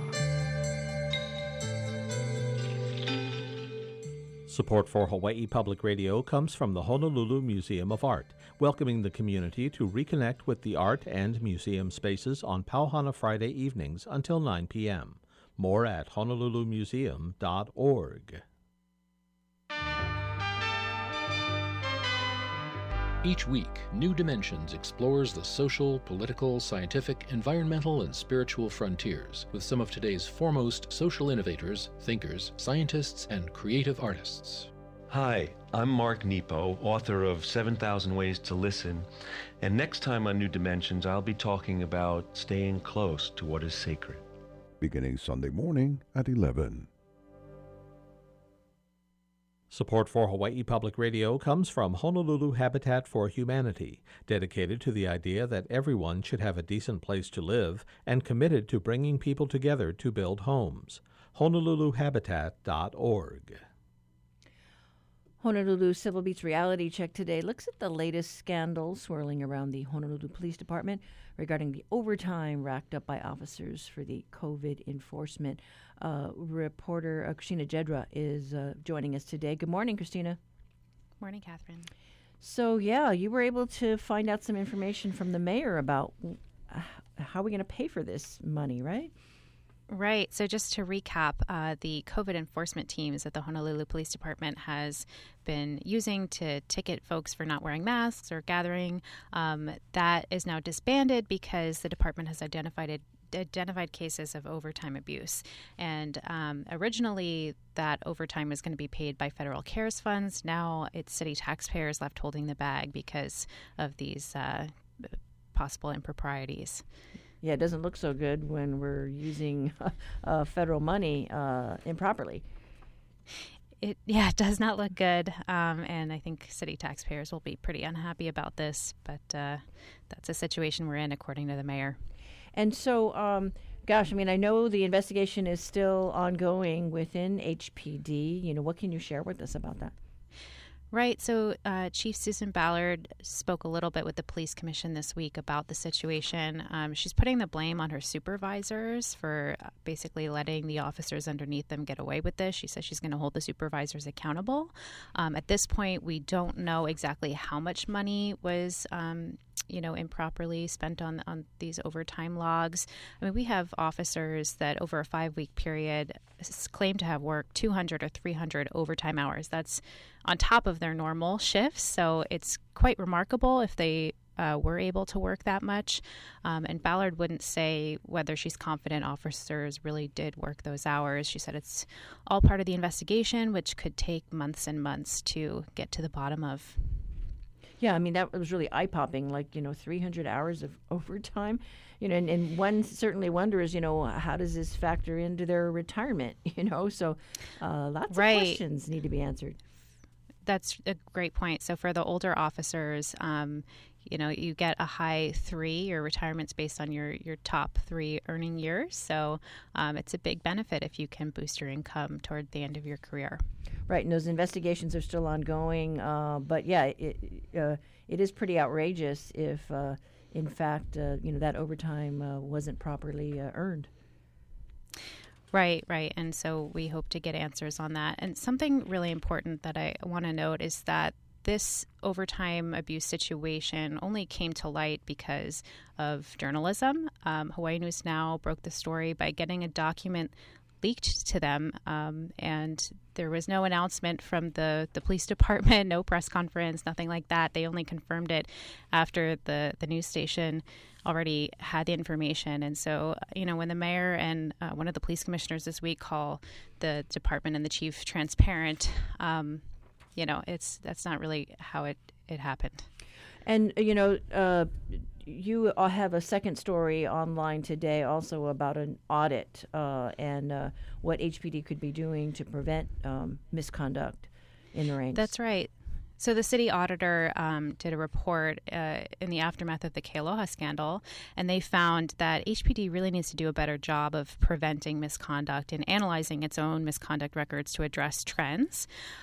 Support for Hawaii Public Radio comes from the Honolulu Museum of Art, welcoming the community to reconnect with the art and museum spaces on Pauhana Friday evenings until 9 p.m. More at honolulumuseum.org. Each week, New Dimensions explores the social, political, scientific, environmental, and spiritual frontiers with some of today's foremost social innovators, thinkers, scientists, and creative artists. Hi, I'm Mark Nepo, author of 7,000 Ways to Listen, and next time on New Dimensions, I'll be talking about staying close to what is sacred. Beginning Sunday morning at 11. Support for Hawaii Public Radio comes from Honolulu Habitat for Humanity, dedicated to the idea that everyone should have a decent place to live and committed to bringing people together to build homes. HonoluluHabitat.org. Honolulu Civil Beat's reality check today looks at the latest scandal swirling around the Honolulu Police Department regarding the overtime racked up by officers for the COVID enforcement. Uh, reporter uh, Christina Jedra is uh, joining us today. Good morning, Christina. Morning, Catherine. So, yeah, you were able to find out some information from the mayor about uh, how we're going to pay for this money, right? Right. So, just to recap, uh, the COVID enforcement teams that the Honolulu Police Department has been using to ticket folks for not wearing masks or gathering, um, that is now disbanded because the department has identified it identified cases of overtime abuse. And um, originally, that overtime was going to be paid by federal CARES funds. Now it's city taxpayers left holding the bag because of these uh, possible improprieties. Yeah, it doesn't look so good when we're using uh, federal money uh, improperly. It yeah, it does not look good, um, and I think city taxpayers will be pretty unhappy about this. But uh, that's a situation we're in, according to the mayor. And so, um, gosh, I mean, I know the investigation is still ongoing within HPD. You know, what can you share with us about that? Right. So, uh, Chief Susan Ballard spoke a little bit with the police commission this week about the situation. Um, she's putting the blame on her supervisors for uh, basically letting the officers underneath them get away with this. She says she's going to hold the supervisors accountable. Um, at this point, we don't know exactly how much money was. Um, you know, improperly spent on on these overtime logs. I mean, we have officers that over a five week period claim to have worked 200 or 300 overtime hours. That's on top of their normal shifts. So it's quite remarkable if they uh, were able to work that much. Um, and Ballard wouldn't say whether she's confident officers really did work those hours. She said it's all part of the investigation, which could take months and months to get to the bottom of. Yeah, I mean that was really eye popping. Like you know, 300 hours of overtime. You know, and, and one certainly wonders, you know, how does this factor into their retirement? You know, so uh, lots Right. of questions need to be answered. That's a great point. So for the older officers, um, you know, you get a high three. Your retirement's based on your your top three earning years. So um, it's a big benefit if you can boost your income toward the end of your career. Right, and those investigations are still ongoing. Uh, but yeah, it uh, it is pretty outrageous if, uh, in fact, uh, you know that overtime uh, wasn't properly uh, earned. Right, right. And so we hope to get answers on that. And something really important that I want to note is that this overtime abuse situation only came to light because of journalism. Um, Hawaii News Now broke the story by getting a document leaked to them, um, and there was no announcement from the, the police department, no press conference, nothing like that. They only confirmed it after the, the news station already had the information. And so, you know, when the mayor and uh, one of the police commissioners this week call the department and the chief transparent, um, you know, it's that's not really how it, it happened. And you know, uh, you have a second story online today, also about an audit uh, and uh, what HPD could be doing to prevent um, misconduct in the ranks. That's right. So the city auditor um, did a report uh, in the aftermath of the Kealoha scandal, and they found that HPD really needs to do a better job of preventing misconduct and analyzing its own misconduct records to address trends.